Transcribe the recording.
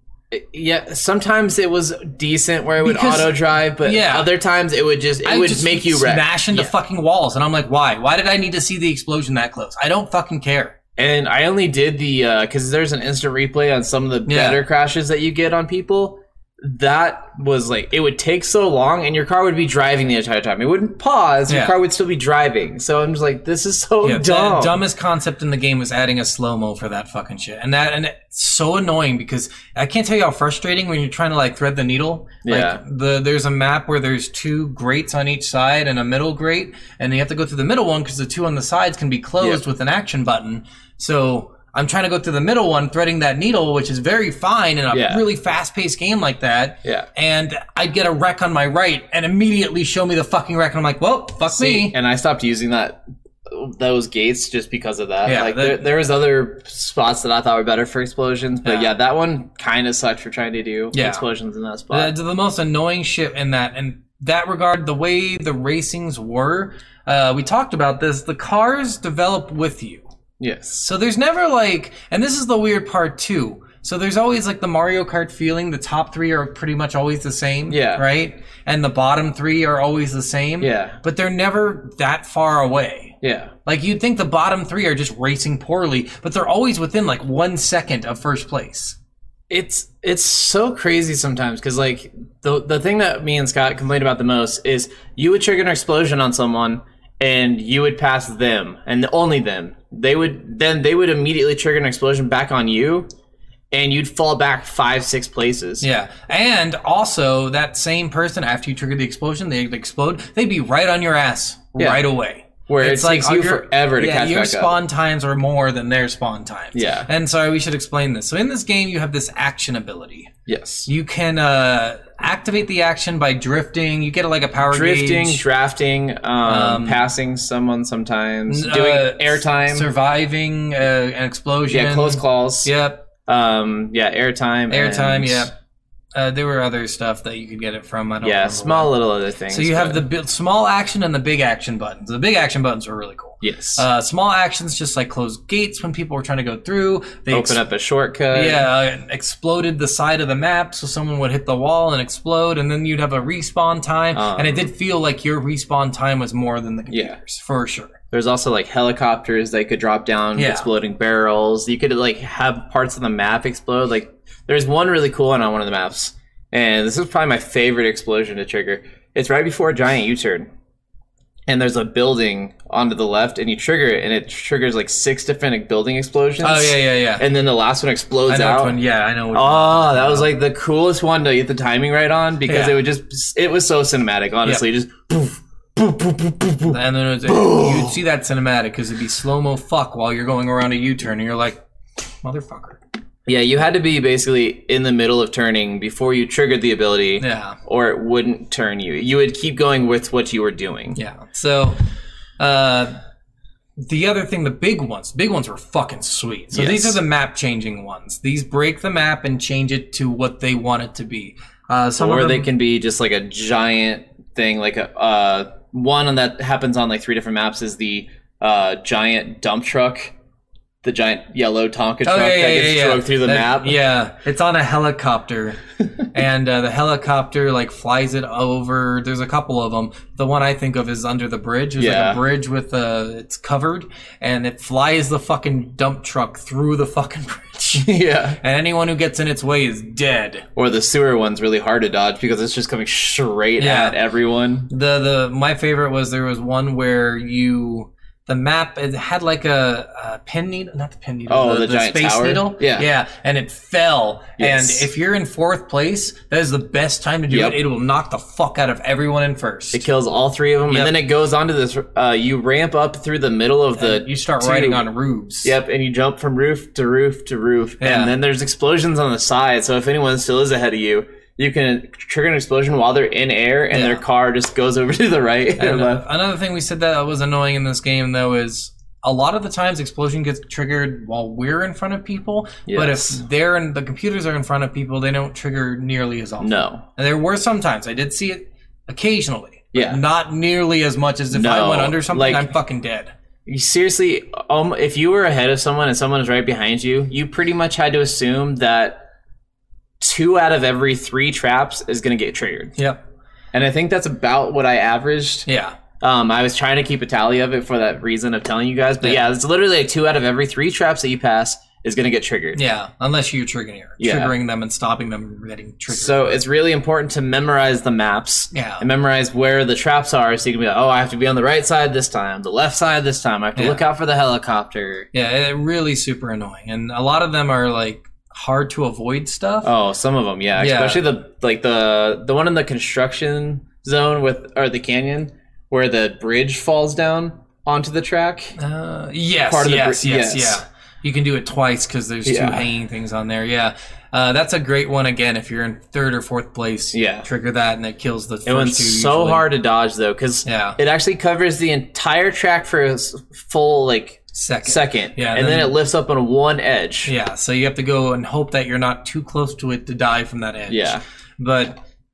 Yeah, sometimes it was decent where it would Because- auto drive, but yeah. other times it would just it I would just make you wreck. smash into fucking walls, and I'm like, why? Why did I need to see the explosion that close? I don't fucking care. And I only did the because there's an instant replay on some of the Yeah. better crashes that you get on people. That was like it would take so long, and your car would be driving the entire time. It wouldn't pause; your Yeah. car would still be driving. So I'm just like, this is so Yeah, dumb. The dumbest concept in the game was adding a slow mo for that fucking shit, and that and it's so annoying because I can't tell you how frustrating when you're trying to like thread the needle. Yeah. Like the there's a map where there's two grates on each side and a middle grate, and you have to go through the middle one because the two on the sides can be closed with an action button. So. I'm trying to go through the middle one, threading that needle, which is very fine in a Yeah. really fast-paced game like that. Yeah. And I'd get a wreck on my right, and immediately show me the fucking wreck, and I'm like, "Well, fuck me." and I stopped using that those gates just because of that. Yeah, like that- there, there was other spots that I thought were better for explosions, but yeah, Yeah. that one kind of sucked for trying to do Yeah. explosions in that Uh, spot. the most annoying shit in that in that regard the way the racings were uh, we talked about this the cars develop with you yes. so there's never like and this is the weird part too so there's always like the mario kart feeling the top three are pretty much always the same Yeah. right and the bottom three are always the same Yeah. but they're never that far away Yeah. like you'd think the bottom three are just racing poorly but they're always within like one second of first place it's it's so crazy sometimes because like the the thing that me and Scott complained about the most is you would trigger an explosion on someone and you would pass them and only them. They would then they would immediately trigger an explosion back on you, and you'd fall back five six places. Yeah, and also that same person after you trigger the explosion, they explode. They'd be right on your ass Yeah. right away. Where it takes you your- forever to yeah, catch your back up. spawn times are more than their spawn times. Yeah. and sorry, we should explain this. So in this game, you have this action ability. Yes. You can uh, activate the action by drifting. You get like a power Drifting, gauge. drafting, um, passing someone sometimes, doing uh, airtime. surviving uh, an explosion. yeah, close calls. Yep. Um, yeah, airtime. and- Airtime. Yep. Uh, there were other stuff that you could get it from. I don't Yeah, remember small little other things. So you have but- the bi- small action and the big action buttons. The big action buttons are really cool. Yes. Uh, small actions just like close gates when people were trying to go through. They Open up a shortcut. Yeah, uh, exploded the side of the map, so someone would hit the wall and explode, and then you'd have a respawn time. Um, and it did feel like your respawn time was more than the Yeah. computers for sure. There's also like helicopters that could drop down Yeah. exploding barrels. You could like have parts of the map explode. Like there's one really cool one on one of the maps, and this is probably my favorite explosion to trigger. It's right before a giant U-turn, and there's a building onto the left, and you trigger it, and it triggers like six different building explosions. Oh yeah, yeah, yeah. And then the last one explodes I know out. which one. Yeah, I know. Which one. Oh, that was like the coolest one to get the timing right on because Yeah. it would just it was so cinematic. Honestly, just poof, poof, poof, poof, poof, poof. And then it was a, you'd see that cinematic because it'd be slow mo fuck while you're going around a U-turn, and you're like, motherfucker. Yeah, you had to be basically in the middle of turning before you triggered the ability, Yeah. or it wouldn't turn you. You would keep going with what you were doing. Yeah. So, uh, the other thing, the big ones, big ones were fucking sweet. So these Yes. are the map changing ones. These break the map and change it to what they want it to be. Uh, some Or of they them, can be just like a giant thing, like a uh, one that happens on like three different maps is the uh, giant dump truck, the giant yellow Tonka truck Oh yeah, yeah, that yeah, gets yeah. drove through the map. That- Yeah, it's on a helicopter, and uh, the helicopter like flies it over. There's a couple of them. The one I think of is under the bridge. There's Yeah. like a bridge with uh, it's covered, and it flies the fucking dump truck through the fucking bridge. yeah. and anyone who gets in its way is dead. Or the sewer one's really hard to dodge because it's just coming straight Yeah. at everyone. the the my favorite was there was one where you the map it had like a, a pin needle not the pin needle Oh, the giant space tower? needle Yeah. yeah and it fell Yes. and if you're in fourth place that is the best time to do Yep. it it will knock the fuck out of everyone in first It kills all three of them, Yep. and then it goes onto this. Uh, you ramp up through the middle of the. you start two- riding on roofs Yep, and you jump from roof to roof to roof, Yeah. and then there's explosions on the side. So if anyone still is ahead of you, you can trigger an explosion while they're in air, and Yeah. their car just goes over to the right and And, uh, left. another thing we said that was annoying in this game though is a lot of the times explosion gets triggered while we're in front of people but Yes. if they're in the computers are in front of people they don't trigger nearly as often No, And there were some times I did see it occasionally. but Yeah. Not nearly as much as if I No, went under something, like- I'm fucking dead. You seriously, um, if you were ahead of someone and someone was right behind you, you pretty much had to assume that two out of every three traps is going to get triggered. Yep. And I think that's about what I averaged. Yeah. Um, I was trying to keep a tally of it for that reason of telling you guys, but Yeah. yeah, it's literally like two out of every three traps that you pass is going to get triggered. Yeah. Unless you trigger Yeah. triggering them and stopping them from getting triggered. So it's really important to memorize the maps Yeah. and memorize where the traps are, so you can be like, oh, I have to be on the right side this time, the left side this time. I have to Yeah. look out for the helicopter. yeah, it really super annoying. And a lot of them are like hard to avoid stuff. Oh, some of them, yeah. Yeah. Especially the like the the one in the construction zone with or the canyon where the bridge falls down onto the track. Uh, yes, Part of the yes, bri- yes, yes. yeah. You can do it twice because there's Yeah. two hanging things on there. Yeah. Uh, that's a great one again. If you're in third or fourth place, Yeah. trigger that and it kills the first It went two. so usually. hard to dodge though, because Yeah. it actually covers the entire track for a s- full like Second. second, Yeah, and then, then- it lifts up on one edge. Yeah, so you have to go and hope that you're not too close to it to die from that edge. Yeah. But